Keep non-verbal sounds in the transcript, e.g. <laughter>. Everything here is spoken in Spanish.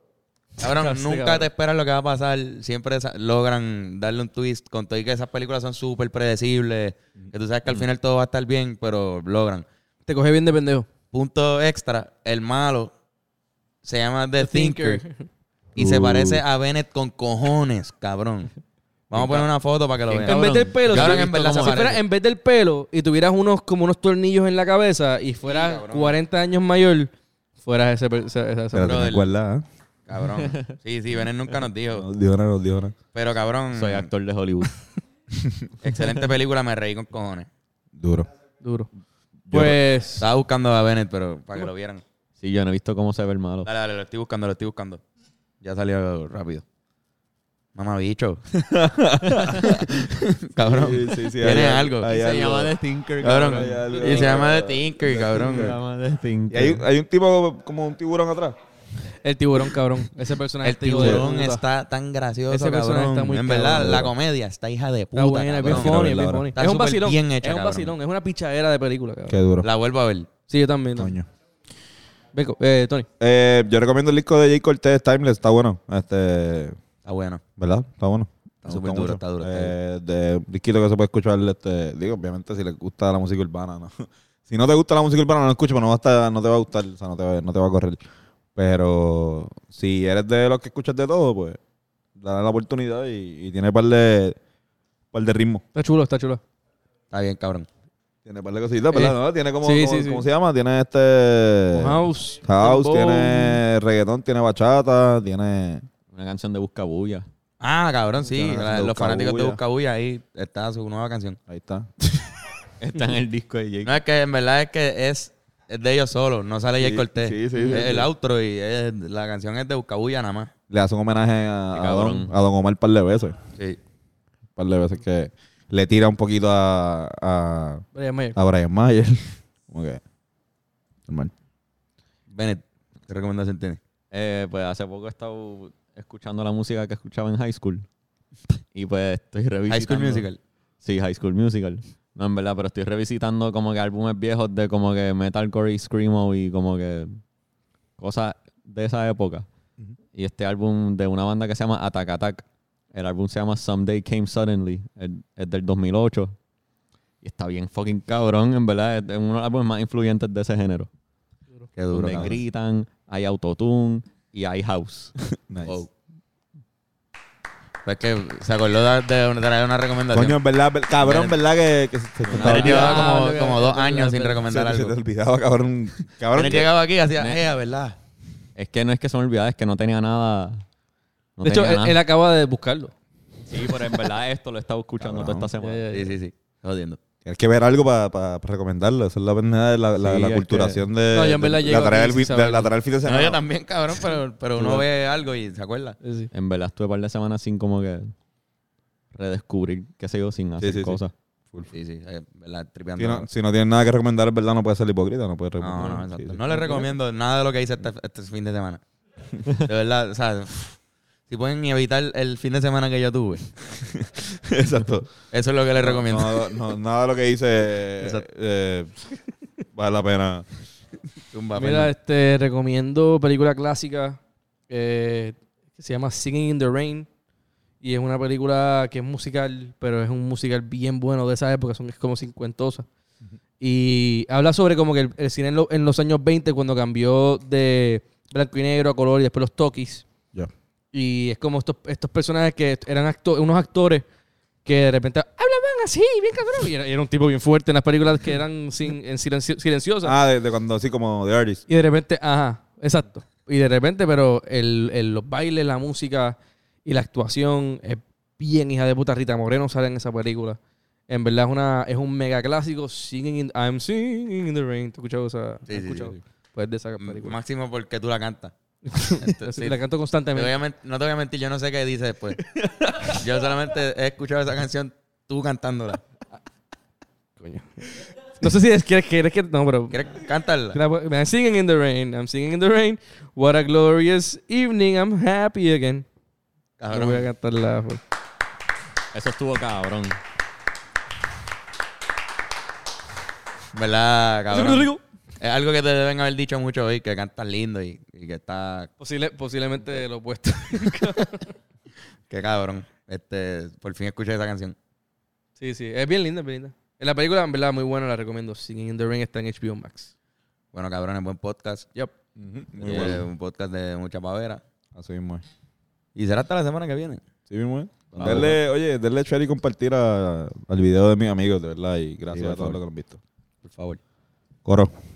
<laughs> cabrón, Sí, nunca cabrón. te esperas lo que va a pasar, siempre sa- logran darle un twist, con todo y que esas películas son súper predecibles, que tú sabes que al final todo va a estar bien, pero logran. Te coge bien de pendejo. Punto extra, el malo se llama The, Thinker. Thinker. y se Uh. parece a Bennett con cojones, cabrón. Vamos a poner una foto para que lo Bien, vean. En Cabrón, vez del pelo, yo ahora si- que en verdad si se fuera parece. en vez del pelo y tuvieras unos como unos tornillos en la cabeza y fueras 40 años mayor, fueras ese, per- ese- ese- ese- Pero brother. tenés guardada. ¿eh? Cabrón. Sí, sí, Bennett nunca nos dijo. No dijo nada, no dijo nada. Pero cabrón, Soy actor de Hollywood. excelente película, me reí con cojones. Duro. duro. Pues Estaba buscando a Bennett, pero para que lo vieran. Sí, yo no he visto cómo se ve el malo. Dale, dale, lo estoy buscando, lo estoy buscando. Ya salió rápido. Mamá bicho. <laughs> cabrón. Sí, sí, sí, Tiene hay algo. hay algo. The Thinker. Cabrón. Hay algo. Y se llama The Tinker, Se cabrón. llama The Y hay, Thinker. hay un tipo como un tiburón atrás. el tiburón, cabrón. Ese personaje El este hijo de tiburón puta. está tan gracioso, Ese personaje cabrón. está muy en verdad, cabrón. la comedia está hija de puta. Está buena, es bien cabrón. quiero funny, es verla bien ahora. funny. Está Es un súper vacilón. bien hecha, es un cabrón. vacilón, es una pichadera de película, Qué cabrón. duro. La vuelvo a ver. Sí, yo también. también. Coño. Beco, eh, Tony. Eh, yo recomiendo el disco de Jay Cortez, Timeless. Está bueno. Este, Está bueno. ¿Verdad? Está bueno. Está Me súper gusta mucho. duro, está duro, está Eh, de un disquito que se puede escuchar, este, digo, obviamente si le gusta la música urbana, ¿no? <laughs> Si no te gusta la música urbana, no lo escuches, pero no, va a estar- no te va a gustar, o sea, no te va, no te va a correr. Pero si eres de los que escuchas de todo, pues dale la oportunidad y, y tiene par de, par de ritmo. Está chulo, está chulo. Está bien, cabrón. Tiene par de cositas, ¿verdad? Eh, ¿No? Tiene como, sí, como- sí, sí. ¿cómo se llama? Tiene Eh. este... House. House, Dembow. tiene reggaetón, tiene bachata, tiene... Una canción de Busca Bulla. Ah, cabrón, sí. Está la- de los Busca fanáticos de Bulla. Buscabulla, ahí está su nueva canción. Ahí está. Está en el disco de <laughs> Jake. No, es que en verdad es que es, es de ellos solos, no sale Jay Sí, Cortés. sí, sí, Es sí, el sí. outro y es- la canción es de Buscabulla nada más. Le hace un homenaje a, Qué a don, cabrón. a don Omar par de veces. Sí. par de veces que le tira un poquito a, a, Brian Mayer. a Brian Mayer. <laughs> Como que. Normal. Bennett, ¿qué recomendación tienes? Eh, pues hace poco he estado escuchando la música que escuchaba en high school. Y pues estoy revisitando. High School Musical. Sí, High School Musical. No, en verdad, pero estoy revisitando como que álbumes viejos de como que metalcore y screamo y como que cosas de esa época. Y este álbum de una banda que se llama Attack Attack. El álbum se llama Someday Came Suddenly. El- Es del 2008. Y está bien fucking cabrón, en verdad. Es uno de los álbumes más influyentes de ese género. Qué duro. donde cabrón. gritan, hay autotune y hay house. Nice. Wow. Pues que se acordó de, de traer una recomendación. Coño, en verdad, ver- cabrón, verdad que, que se, se te Bennett estaba- llevaba Ah, como, lo que- como dos lo que- años sin lo que- recomendar se- se te algo. olvidaba, <laughs> cabrón. Cabrón, Bennett que- llegaba aquí y hacía, Ne- "Ea, ¿verdad? Es que no es que son olvidadas, es que no tenía nada. no de hecho, e- tenía él, nada. él acaba de buscarlo. Sí, pero en <laughs> verdad esto lo he estado escuchando Cabrón. toda esta semana. Sí, sí, sí. Jodiendo. tienes que ver algo para recomendarlo. Esa es la pendeja de la, la, Sí, la es culturación de. No, yo en verdad de- llego la tarea aquí del sin fin- saber. de- la tarea del fin de No, yo semana. también, cabrón, pero, pero uno ve algo y se acuerda. Sí, sí. En verdad estuve un par de semanas sin como que redescubrir, qué sé yo, sin hacer sí, sí. cosas. Sí, sí, eh, ¿verdad? Tripeando. Si no, si no tienes nada que recomendar, en verdad, no puedes ser hipócrita. No puedes No, recomendar. no, Sí, exacto. sí. No le recomiendo nada de lo que hice este, este fin de semana. De verdad, o sea, si pueden evitar el fin de semana que yo tuve, <laughs> Exacto. eso es lo que les recomiendo. No, no, nada de lo que hice eh, Exacto. eh, vale la pena. Tumba, Mira, Fernan. este, recomiendo película clásica eh, que se llama Singing in the Rain. Y es una película que es musical, pero es un musical bien bueno de esa época, son es como cincuentosa. Y habla sobre como que el, el cine en, lo- en los años 20, cuando cambió de blanco y negro a color y después los toquis. Ya. Y es como estos, estos personajes que eran acto- unos actores que de repente hablaban así, bien cabrón. Y era, y era un tipo bien fuerte en las películas que eran sin- en silencio- silenciosas. Ah, de, de cuando así como The Artist. Y de repente, ajá, exacto. Y de repente, pero el, el- los bailes, la música y la actuación es bien hija de puta. Rita Moreno sale en esa película. En verdad es, una, es un mega clásico. Singing in- I'm singing in the rain. ¿Tú has escuchado esa? Sí, has sí, escuchado? sí, sí. Pues de esa película. Máximo porque tú la cantas. <laughs> Este, sí. La Te canto voy constantemente. a men- no te voy a mentir, yo no sé qué dice después. Yo solamente he escuchado esa canción tú cantándola. Coño. No sé si es, quieres, quieres que... No, pero... ¿Quieres cantarla? I'm singing pues, in the rain. I'm singing in the rain. What a glorious evening. I'm happy again. No voy a Cabrón. cantar la... Eso estuvo cabrón. ¿Verdad, cabrón? Rico. Es algo que te deben haber dicho mucho hoy, que cantas lindo y, y que está... Posible, posiblemente lo opuesto. <laughs> Qué cabrón. Este, por fin escuché esa canción. Sí, sí. Es bien linda, es bien linda. En la película, en verdad, muy buena, la recomiendo. Singing in the Rain está en HBO Max. Bueno, cabrones, buen podcast. Yep. Muy Eh, bueno. Un podcast de mucha pavera. Así mismo es. Y será hasta la semana que viene. Sí mismo es. Ah, Denle, oye, denle share y compartir a- al video de mis amigos, de verdad. Y gracias Sí, por a todos favor. los que lo han visto. Por favor. Coro.